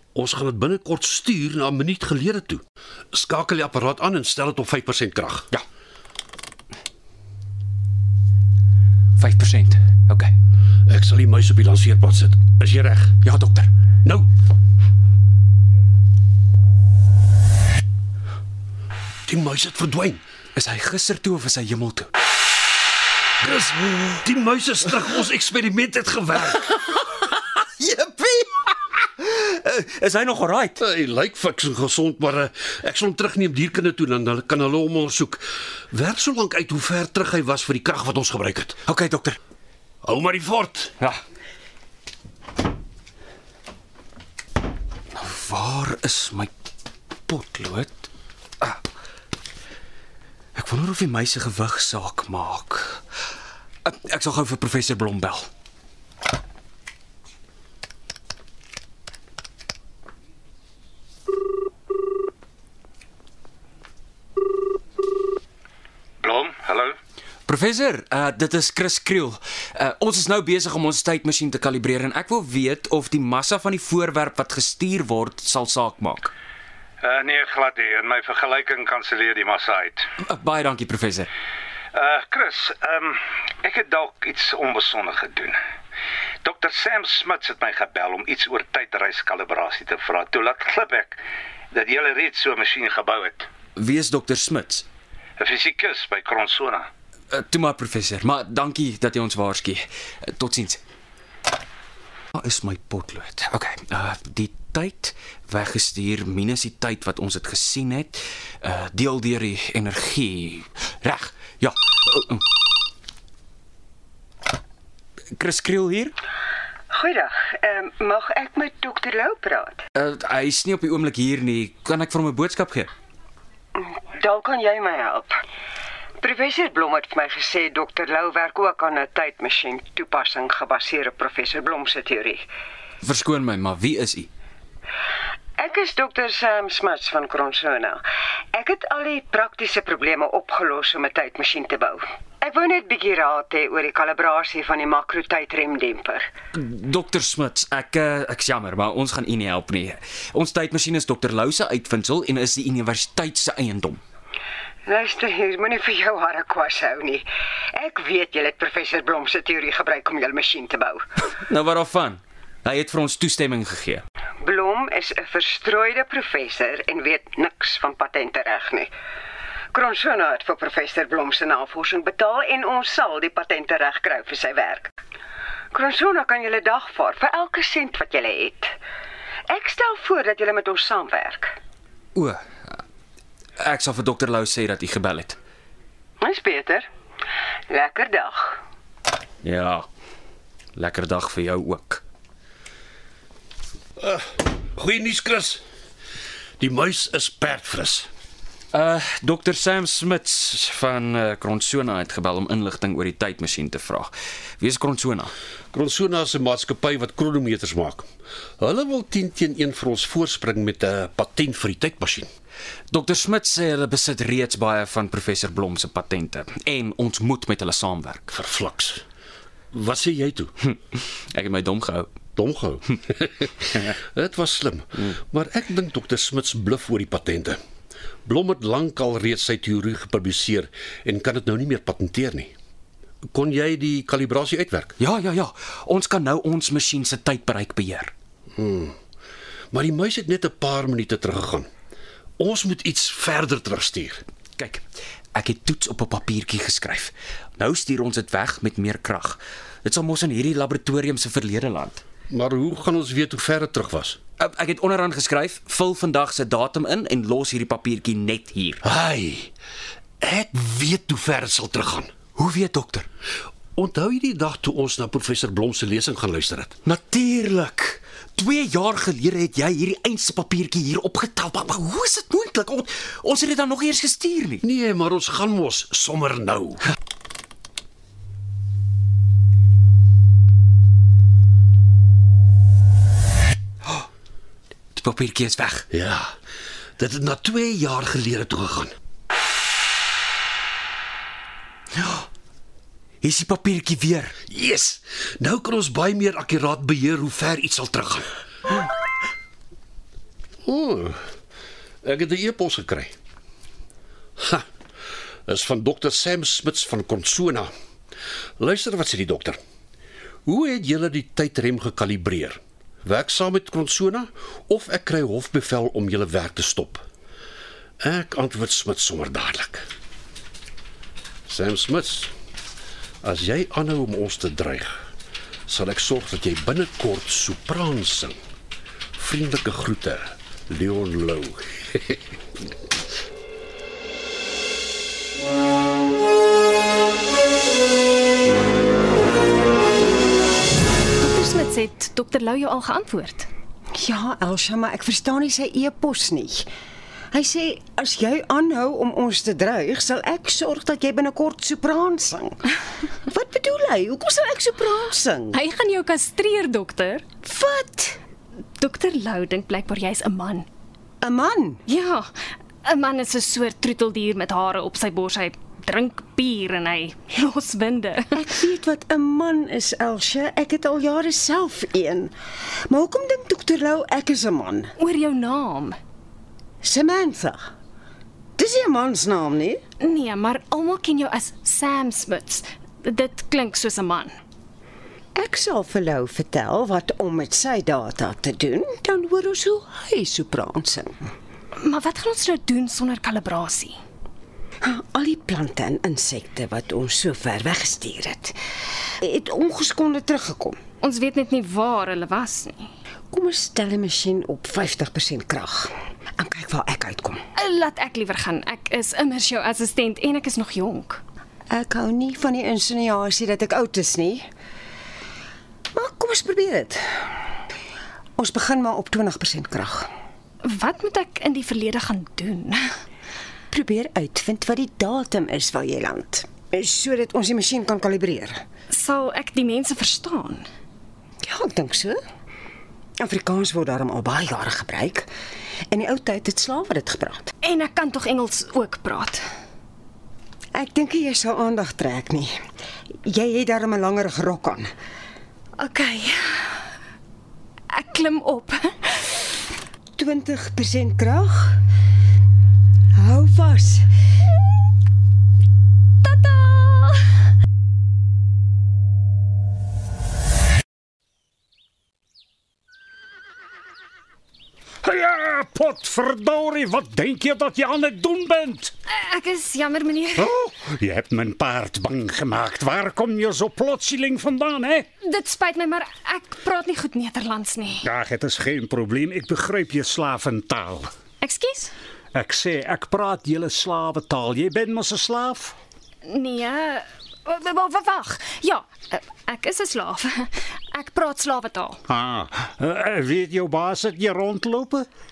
ons gaan dit binnekort stuur na 'n minuut gelede toe. Skakel die apparaat aan en stel dit op 5% krag. Ja. 5%. OK. Ek sal die muis op die lanceerpad sit. Is jy reg? Ja, dokter. Nou. Die muis het verdwyn. Is hy gister toe of is hy hemel toe? Chris, die muis is terug. Ons eksperiment het gewerk. Jippie. Eh, is hy nog alright? Hy lyk fiks en gesond, maar eh, ek sal hom terugneem dierkinde toe dan hulle kan hulle hom ondersoek. Werk so lank uit hoe ver terug hy was vir die krag wat ons gebruik het. OK, dokter. Hou maar die fort. Ja. Nou, waar is my potlood? Ah. Ek wonder of die meisie gewig saak maak. Ek, ek sal gou vir professor Blom bel. Blom, hallo. Professor, uh, dit is Chris Kriel. Uh, ons is nou besig om ons tydmasjien te kalibreer en ek wil weet of die massa van die voorwerp wat gestuur word sal saak maak. Uh, nee, glad nie. In my vergelyking kanselleer die massa uit. Uh, baie dankie professor. Uh Chris, ehm um, ek het dalk iets onbesonnig gedoen. Dr Sam Smits het my gebel om iets oor tydreiskalibrasie te vra. Toe laat glip ek dat jy reeds so 'n masjien gebou het. Wie is dokter Smits? 'n Fisikus by Kronsona. Uh, toe maar professor, maar dankie dat jy ons waarsku. Uh, Totsiens. Waar is my potlood? OK, uh, die tyd weggestuur minus die tyd wat ons dit gesien het, uh, deel deur die energie. Reg. Ja. Uh, uh. Chris Kriel hier. Goeiedag. Ehm mag ek met dokter Lou praat? Uh, hy is nie op die oomblik hier nie. Kan ek vir hom 'n boodskap gee? Dalk kan jy my help. Professor Blom het vir my gesê dokter Lou werk ook aan 'n tydmasjien toepassing gebaseer op professor Blom se teorie. Verskoon my, maar wie is u? Ek is dokter Sam Smuts van Kronsona. Ek het al die praktiese probleme opgelos om 'n tydmasjien te bou. Ek wou net bietjie raad hê oor die kalibrasie van die makrotydremdemper. Dokter Smits, ek uh, ek is jammer, maar ons gaan u nie help nie. Ons tydmasjien is dokter Lou se uitvindsel en is die universiteit se eiendom. Luister hier, moenie vir jou hare kwas hou nie. Ek weet jy het professor Blom se teorie gebruik om jou masjien te bou. Nou wat daarvan? Hy het vir ons toestemming gegee. Blom is 'n verstrooide professor en weet niks van patente reg nie. Kronsona het vir professor Blom se navorsing betaal en ons sal die patente reg kry vir sy werk. Kronsona kan julle dagvaar vir elke sent wat julle het. Ek stel voor dat julle met ons saamwerk. O. Ek sal vir dokter Lou sê dat u gebel het. Dis beter. Lekker dag. Ja. Lekker dag vir jou ook. Eh, Goeie nuus, Chris. Die muis is perdfris. Uh dokter Sam Smits van uh, Kronsona het gebel om inligting oor die tydmasjien te vra. Wie is Kronsona? Kronsona se maatskappy wat kronometers maak. Hulle wil 10 teen 1 vir ons voorspring met 'n patent vir die tydmasjien. Dokter Smits sê hulle besit reeds baie van professor Blom se patente en ons moet met hulle saamwerk. Hm. Verfliks. Wat sê jy toe? Ek het my dom gehou. Dom gehou. Dit was slim. Maar ek dink dokter Smits bluf oor die patente. Blom het lankal reeds sy teorie gepubliseer en kan dit nou nie meer patenteer nie. Kon jy die kalibrasie uitwerk? Ja, ja, ja. Ons kan nou ons masjien se tydbereik beheer. Hmm. Maar die muis het net 'n paar minute terug gegaan. Ons moet iets verder terugstuur. Kyk, ek het toets op 'n papiertjie geskryf. Nou stuur ons dit weg met meer krag. Dit sal mos in hierdie laboratorium se verlede land. Maar hoe gaan ons weet hoe ver dit terug was? Ek ek het onderaan geskryf, vul vandag se datum in en los hierdie papiertjie net hier. Ai. Ek weet hoe ver dit sal teruggaan. Hoe weet dokter? Onthou jy die dag toe ons na professor Blom se lesing gaan luister het? Natuurlik. 2 jaar gelede het jy hierdie eindse papiertjie hier opgetel. Maar, maar hoe is dit moontlik? On, ons het dit dan nog eers gestuur nie. Nee, maar ons gaan mos sommer nou. Oh, Die papiertjie is weg. Ja. Dit het na 2 jaar gelede toe gegaan. Hier is die papiertjie weer. Yes. Nou kan ons baie meer akuraat beheer hoe ver iets sal teruggaan. O. Ek het 'n e-pos gekry. Ha. Is van dokter Sam Smits van Consona. Luister wat sê die dokter. Hoe het julle die tydrem gekalibreer? Werk saam met Consona of ek kry hofbevel om julle werk te stop. Ek antwoord Smits sommer dadelik. Sam Smits, as jy aanhou om ons te dreig, sal ek sorg dat jy binnekort sopraan sing. Vriendelike groete, Leon Lou. Dokter Smits het dokter Lou jou al geantwoord. Ja, Elsa, maar ek verstaan nie sy e-pos nie. Hy sê as jy aanhou om ons te dreig, sal ek sorg dat jy binnekort sopraan sing. Wat bedoel hy? Hoekom sal ek sopraan sing? Hy gaan jou kastreer, dokter. Wat? Dokter Lou dink blykbaar jy's 'n man. 'n Man. Ja, 'n man is 'n soort troeteldier met hare op sy bors. Hy drink bier en hy los winde. Ek weet wat 'n man is, Elsje. Ek het al jare self een. Maar hoekom dink dokter Lou ek is 'n man? Oor jou naam. Samantha. Dis nie 'n man se naam nie. Nee, maar almal ken jou as Sam Smits. Dit klink soos 'n man. Ek sal vir Lou vertel wat om met sy data te doen, dan hoor ons hoe hy sopraan sing. Maar wat gaan ons nou doen sonder kalibrasie? Al die plante en insekte wat ons so ver weggestuur het, het ongeskonde teruggekom. Ons weet net nie waar hulle was nie. Kom ons stel die masjien op 50% krag en kyk waar ek uitkom. Eh, Laat ek liewer gaan. Ek is immers jou assistent en ek is nog jonk. Ek hou nie van die insinuasie dat ek oud is nie. Maar kom ons probeer dit. Ons begin maar op 20% krag. Wat moet ek in die verlede gaan doen? Probeer uitvind wat die datum is waar jy land, sodat ons die masjien kan kalibreer. Sal ek die mense verstaan? Ja, ek dink so. Afrikaans word daarom al baie jare gebruik. In die ou tyd het slawe dit gepraat. En ek kan tog Engels ook praat. Ek dink nie jy sal aandag trek nie. Jy het darem 'n langer rok aan. OK. Ek klim op. 20% krag. Hou vas. Tada! Ja, potverdorie, wat dink jy dat jy aan het doen bent? Ek is jammer meneer. Oh, jy hebt mijn paard bang gemaakt. Waar kom je zo plotseling vandaan, hè? Dit spyt my, maar ek praat nie goed Nederlands nie. Ja, het is geen probleem. Ik begrijp je slaventaal. Ekskuus? Ik zei, ik praat jullie slaventaal. Jij bent maar een slaaf. Nee. Wag, wag. Ja, eh, ek is 'n slaaf. Ek praat slawetaal. Ah, eh, eh, weet jouw baas dat je rondlopen?